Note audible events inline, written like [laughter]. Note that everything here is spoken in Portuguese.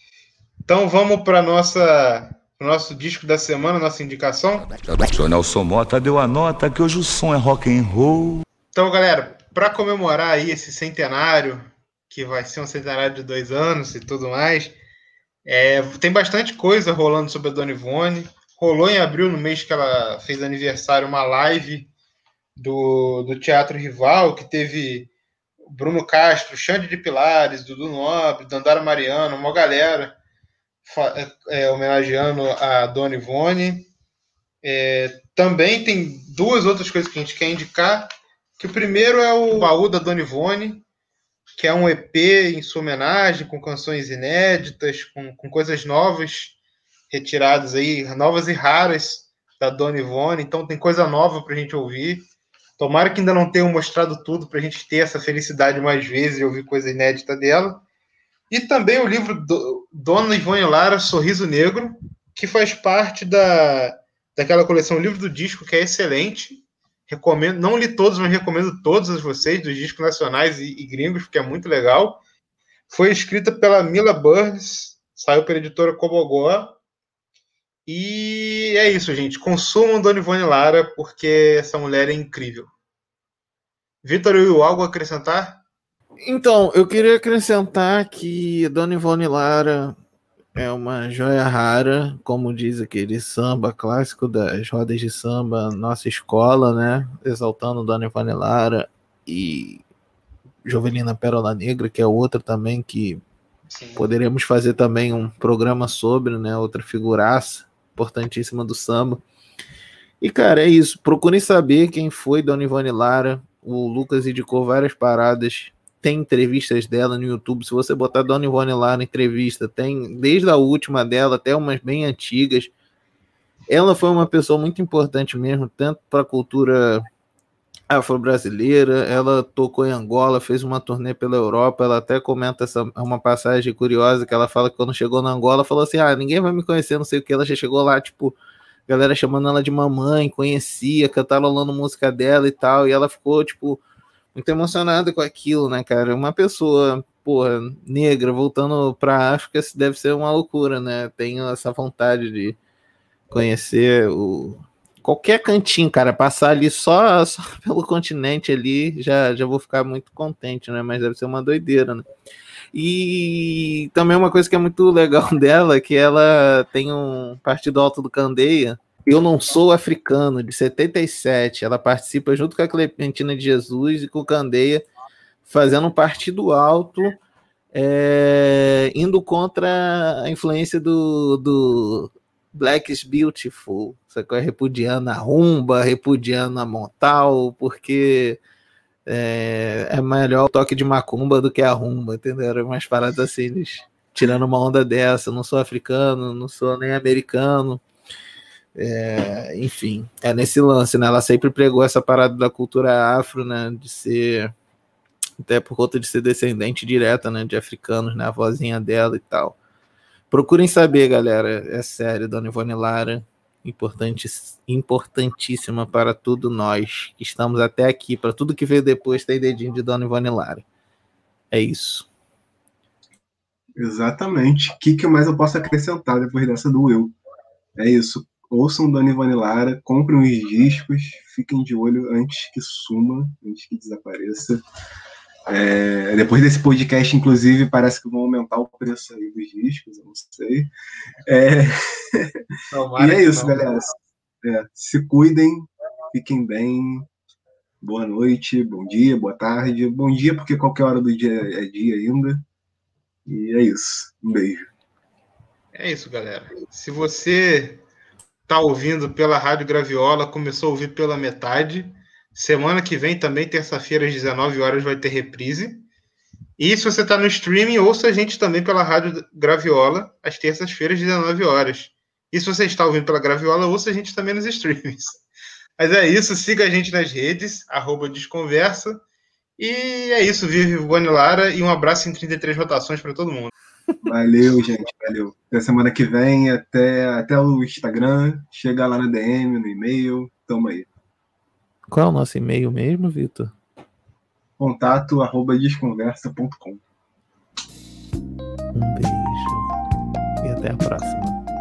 então vamos para nossa nosso disco da semana, nossa indicação. O Nelson Mota deu a nota que hoje o som é rock and roll. Então, galera, para comemorar aí esse centenário, que vai ser um centenário de dois anos e tudo mais, é, tem bastante coisa rolando sobre a Dona Ivone rolou em abril, no mês que ela fez aniversário, uma live do, do Teatro Rival, que teve Bruno Castro, Xande de Pilares, Dudu Nobre, Dandara Mariano, uma galera é, é, homenageando a Dona Ivone. É, também tem duas outras coisas que a gente quer indicar. Que o primeiro é o baú da Dona Ivone, que é um EP em sua homenagem, com canções inéditas, com, com coisas novas, retiradas aí, novas e raras da Dona Ivone. Então tem coisa nova para a gente ouvir. Tomara que ainda não tenham mostrado tudo para a gente ter essa felicidade mais vezes e ouvir coisa inédita dela. E também o livro do, Dona Ivone Lara, Sorriso Negro, que faz parte da, daquela coleção Livro do Disco, que é excelente. Recomendo, não li todos, mas recomendo todos a vocês, dos discos nacionais e, e gringos, porque é muito legal. Foi escrita pela Mila Burns, saiu pela editora Cobogó. E é isso, gente. Consumam Dona Ivone Lara, porque essa mulher é incrível. Vitor, algo a acrescentar? Então, eu queria acrescentar que Dona Ivone Lara é uma joia rara, como diz aquele samba clássico das rodas de samba, nossa escola, né? Exaltando Dona Ivone Lara e Jovelina Pérola Negra, que é outra também que Sim. poderemos fazer também um programa sobre, né? Outra figuraça importantíssima do samba. E, cara, é isso. Procurem saber quem foi Dona Ivone Lara. O Lucas indicou várias paradas tem entrevistas dela no YouTube. Se você botar Dona Ivone lá na entrevista, tem desde a última dela até umas bem antigas. Ela foi uma pessoa muito importante mesmo, tanto para a cultura afro-brasileira. Ela tocou em Angola, fez uma turnê pela Europa. Ela até comenta essa uma passagem curiosa que ela fala que quando chegou na Angola, falou assim: "Ah, ninguém vai me conhecer, não sei o que". Ela já chegou lá, tipo, galera chamando ela de mamãe, conhecia, cantarolando música dela e tal, e ela ficou tipo muito emocionada com aquilo, né, cara? Uma pessoa, porra, negra voltando pra África deve ser uma loucura, né? Tenho essa vontade de conhecer o qualquer cantinho, cara, passar ali só, [laughs] só pelo continente ali, já, já vou ficar muito contente, né? Mas deve ser uma doideira, né? E também uma coisa que é muito legal [laughs] dela que ela tem um partido alto do Candeia, eu Não Sou Africano, de 77. Ela participa junto com a Clementina de Jesus e com o Candeia, fazendo um partido alto, é, indo contra a influência do, do Black is Beautiful, sacou? repudiando a rumba, repudiando a montal, porque é, é melhor o toque de macumba do que a rumba, entendeu? Era umas paradas assim, eles, tirando uma onda dessa. Não sou africano, não sou nem americano é, enfim, é nesse lance, né? Ela sempre pregou essa parada da cultura afro, né? De ser, até por conta de ser descendente direta, né? De africanos, né? A vozinha dela e tal. Procurem saber, galera. É sério, Dona Ivone Lara, importante, importantíssima para tudo nós que estamos até aqui. Para tudo que veio depois, tem dedinho de Dona Ivone Lara. É isso. Exatamente. O que, que mais eu posso acrescentar depois dessa do eu? É isso ouçam Dona Ivone Lara, comprem os discos, fiquem de olho antes que suma, antes que desapareça. É, depois desse podcast, inclusive, parece que vão aumentar o preço aí dos discos, eu não sei. É... [laughs] e é isso, galera. É, se cuidem, fiquem bem. Boa noite, bom dia, boa tarde. Bom dia, porque qualquer hora do dia é dia ainda. E é isso. Um beijo. É isso, galera. Se você está ouvindo pela Rádio Graviola, começou a ouvir pela metade. Semana que vem, também, terça-feira, às 19 horas, vai ter reprise. E se você está no streaming, ouça a gente também pela Rádio Graviola, às terças-feiras, às 19 horas. E se você está ouvindo pela Graviola, ouça a gente também nos streams. [laughs] Mas é isso, siga a gente nas redes, arroba Desconversa. E é isso, vive Boni e um abraço em 33 rotações para todo mundo. Valeu, gente, valeu. Até semana que vem, até, até o Instagram, chega lá no DM, no e-mail, tamo aí. Qual é o nosso e-mail mesmo, Vitor? Contato arroba desconversa.com. Um beijo e até a próxima.